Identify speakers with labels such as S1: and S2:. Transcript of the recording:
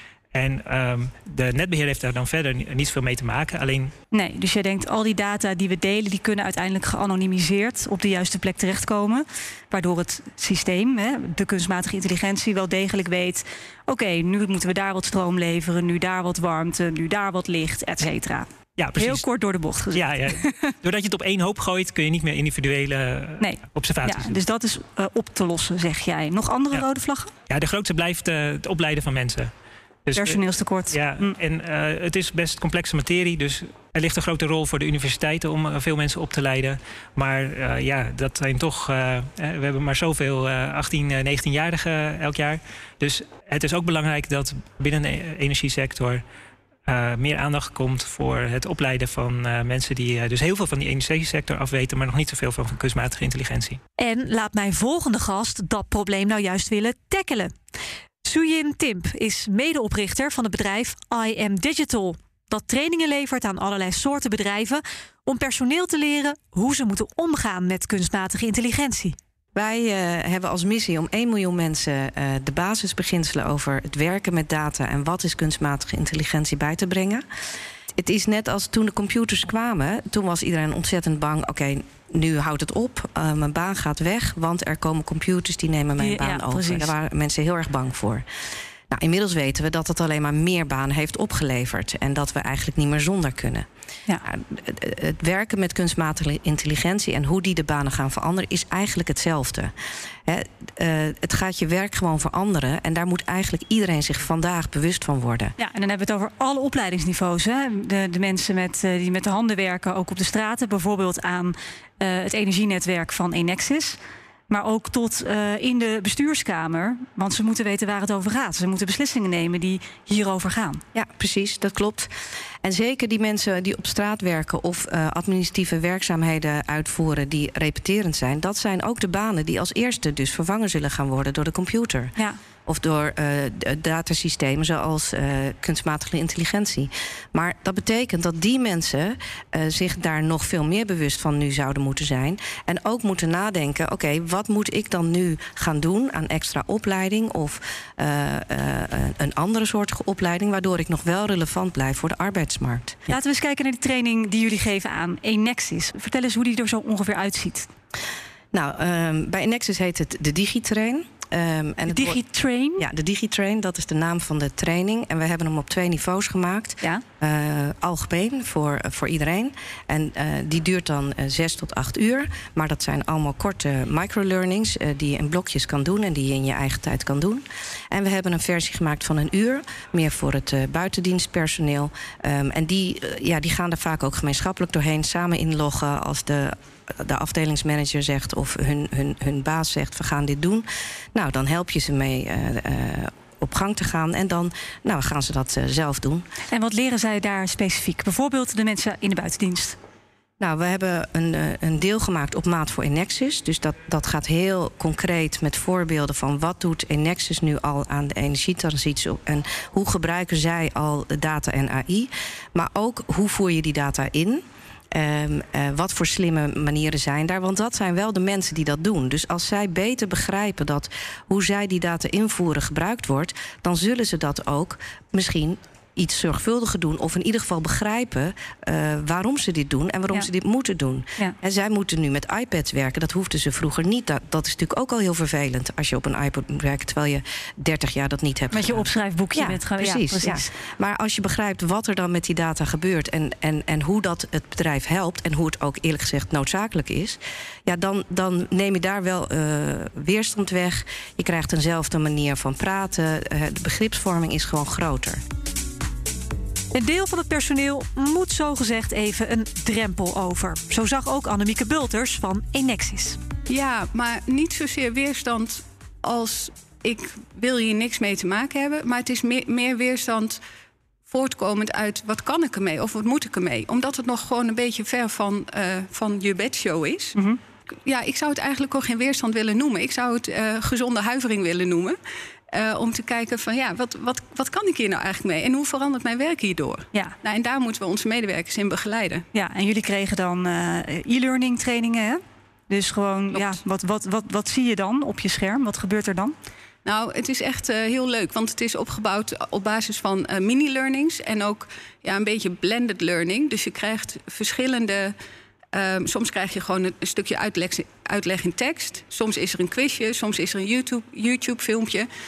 S1: En um, de netbeheer heeft daar dan verder niet zoveel mee te maken. Alleen...
S2: Nee, dus jij denkt al die data die we delen, die kunnen uiteindelijk geanonimiseerd op de juiste plek terechtkomen. Waardoor het systeem, hè, de kunstmatige intelligentie, wel degelijk weet. Oké, okay, nu moeten we daar wat stroom leveren, nu daar wat warmte, nu daar wat licht, et cetera.
S1: Ja, precies.
S2: Heel kort door de bocht gezet.
S1: Ja, ja. Doordat je het op één hoop gooit, kun je niet meer individuele
S2: nee.
S1: observaties
S2: ja, doen. Dus dat is uh, op te lossen, zeg jij. Nog andere
S1: ja.
S2: rode vlaggen?
S1: Ja, de grootste blijft uh, het opleiden van mensen.
S2: Dus, Personeelstekort.
S1: Ja, mm. en uh, het is best complexe materie. Dus er ligt een grote rol voor de universiteiten om uh, veel mensen op te leiden. Maar uh, ja, dat zijn toch. we hebben maar zoveel 18, 19-jarigen elk jaar. Dus het is ook belangrijk dat binnen de energiesector. meer aandacht komt voor het opleiden van mensen die dus heel veel van die energiesector afweten, maar nog niet zoveel van, van kunstmatige intelligentie.
S2: En laat mijn volgende gast dat probleem nou juist willen tackelen. Sujin Timp is medeoprichter van het bedrijf I Am Digital. Dat trainingen levert aan allerlei soorten bedrijven om personeel te leren hoe ze moeten omgaan met kunstmatige intelligentie.
S3: Wij uh, hebben als missie om 1 miljoen mensen uh, de basisbeginselen over het werken met data en wat is kunstmatige intelligentie bij te brengen. Het is net als toen de computers kwamen, toen was iedereen ontzettend bang. Oké, okay, nu houdt het op, uh, mijn baan gaat weg, want er komen computers die nemen mijn baan
S2: ja,
S3: over. Daar waren mensen heel erg bang voor. Nou, inmiddels weten we dat het alleen maar meer banen heeft opgeleverd en dat we eigenlijk niet meer zonder kunnen.
S2: Ja.
S3: Het, het werken met kunstmatige intelligentie en hoe die de banen gaan veranderen is eigenlijk hetzelfde. He, uh, het gaat je werk gewoon veranderen en daar moet eigenlijk iedereen zich vandaag bewust van worden.
S2: Ja, en dan hebben we het over alle opleidingsniveaus. Hè? De, de mensen met, uh, die met de handen werken, ook op de straten, bijvoorbeeld aan uh, het energienetwerk van Enexis. Maar ook tot uh, in de bestuurskamer. Want ze moeten weten waar het over gaat. Ze moeten beslissingen nemen die hierover gaan.
S3: Ja, precies, dat klopt. En zeker die mensen die op straat werken of uh, administratieve werkzaamheden uitvoeren die repeterend zijn, dat zijn ook de banen die als eerste dus vervangen zullen gaan worden door de computer.
S2: Ja.
S3: Of door uh, datasystemen zoals uh, kunstmatige intelligentie. Maar dat betekent dat die mensen uh, zich daar nog veel meer bewust van nu zouden moeten zijn. En ook moeten nadenken: oké, okay, wat moet ik dan nu gaan doen aan extra opleiding of een andere soort opleiding, waardoor ik nog wel relevant blijf voor de arbeidsmarkt.
S2: Ja. Laten we eens kijken naar die training die jullie geven aan Enexis. Vertel eens hoe die er zo ongeveer uitziet.
S3: Nou, um, bij Enexis heet het de Digitrain.
S2: Um, en Digitrain?
S3: Ja, de Digitrain, dat is de naam van de training. En we hebben hem op twee niveaus gemaakt.
S2: Ja.
S3: Uh, algemeen, voor, voor iedereen. En uh, die duurt dan uh, zes tot acht uur. Maar dat zijn allemaal korte microlearnings... die je in blokjes kan doen en die je in je eigen tijd kan doen. En we hebben een versie gemaakt van een uur. Meer voor het buitendienstpersoneel. Um, en die, ja, die gaan er vaak ook gemeenschappelijk doorheen. Samen inloggen als de de afdelingsmanager zegt of hun, hun, hun baas zegt: we gaan dit doen. Nou, dan help je ze mee. Uh, op gang te gaan. En dan nou, gaan ze dat zelf doen.
S2: En wat leren zij daar specifiek? Bijvoorbeeld de mensen in de buitendienst?
S3: Nou, we hebben een, een deel gemaakt op maat voor Enexis. Dus dat, dat gaat heel concreet met voorbeelden van wat doet Enexis nu al aan de energietransitie en hoe gebruiken zij al de data en AI. Maar ook hoe voer je die data in. Um, uh, wat voor slimme manieren zijn daar? Want dat zijn wel de mensen die dat doen. Dus als zij beter begrijpen dat hoe zij die data invoeren gebruikt wordt, dan zullen ze dat ook misschien iets zorgvuldiger doen. Of in ieder geval begrijpen uh, waarom ze dit doen en waarom ze dit moeten doen. Ja. En zij moeten nu met iPads werken. Dat hoefden ze vroeger niet. Dat, dat is natuurlijk ook al heel vervelend als je op een iPad moet werken terwijl je 30 jaar dat niet hebt.
S2: Met je opschrijfboekje
S3: ja,
S2: bent
S3: precies. Ja, precies. Maar als je begrijpt wat er dan met die data gebeurt en, en, en hoe dat het bedrijf helpt en hoe het ook eerlijk gezegd noodzakelijk is, ja, dan, dan neem je daar wel uh, weerstand weg. Je krijgt eenzelfde manier van praten. Uh, de begripsvorming is gewoon groter.
S2: Een deel van het personeel moet zogezegd even een drempel over. Zo zag ook Annemieke Bulters van Enexis.
S4: Ja, maar niet zozeer weerstand als ik wil hier niks mee te maken hebben. Maar het is meer, meer weerstand voortkomend uit wat kan ik ermee of wat moet ik ermee. Omdat het nog gewoon een beetje ver van, uh, van je bedshow is. Mm -hmm. Ja, ik zou het eigenlijk ook geen weerstand willen noemen. Ik zou het uh, gezonde huivering willen noemen. Uh, om te kijken van ja, wat, wat, wat kan ik hier nou eigenlijk mee? En hoe verandert mijn werk hierdoor? Ja. Nou, en daar moeten we onze medewerkers in begeleiden.
S2: Ja, en jullie kregen dan uh, e-learning trainingen, hè? Dus gewoon, ja, wat, wat, wat, wat zie je dan op je scherm? Wat gebeurt er dan?
S4: Nou, het is echt uh, heel leuk, want het is opgebouwd op basis van mini-learnings en ook ja, een beetje blended learning. Dus je krijgt verschillende. Um, soms krijg je gewoon een, een stukje uitleg, uitleg, in tekst. Soms is er een quizje, soms is er een YouTube-filmpje. YouTube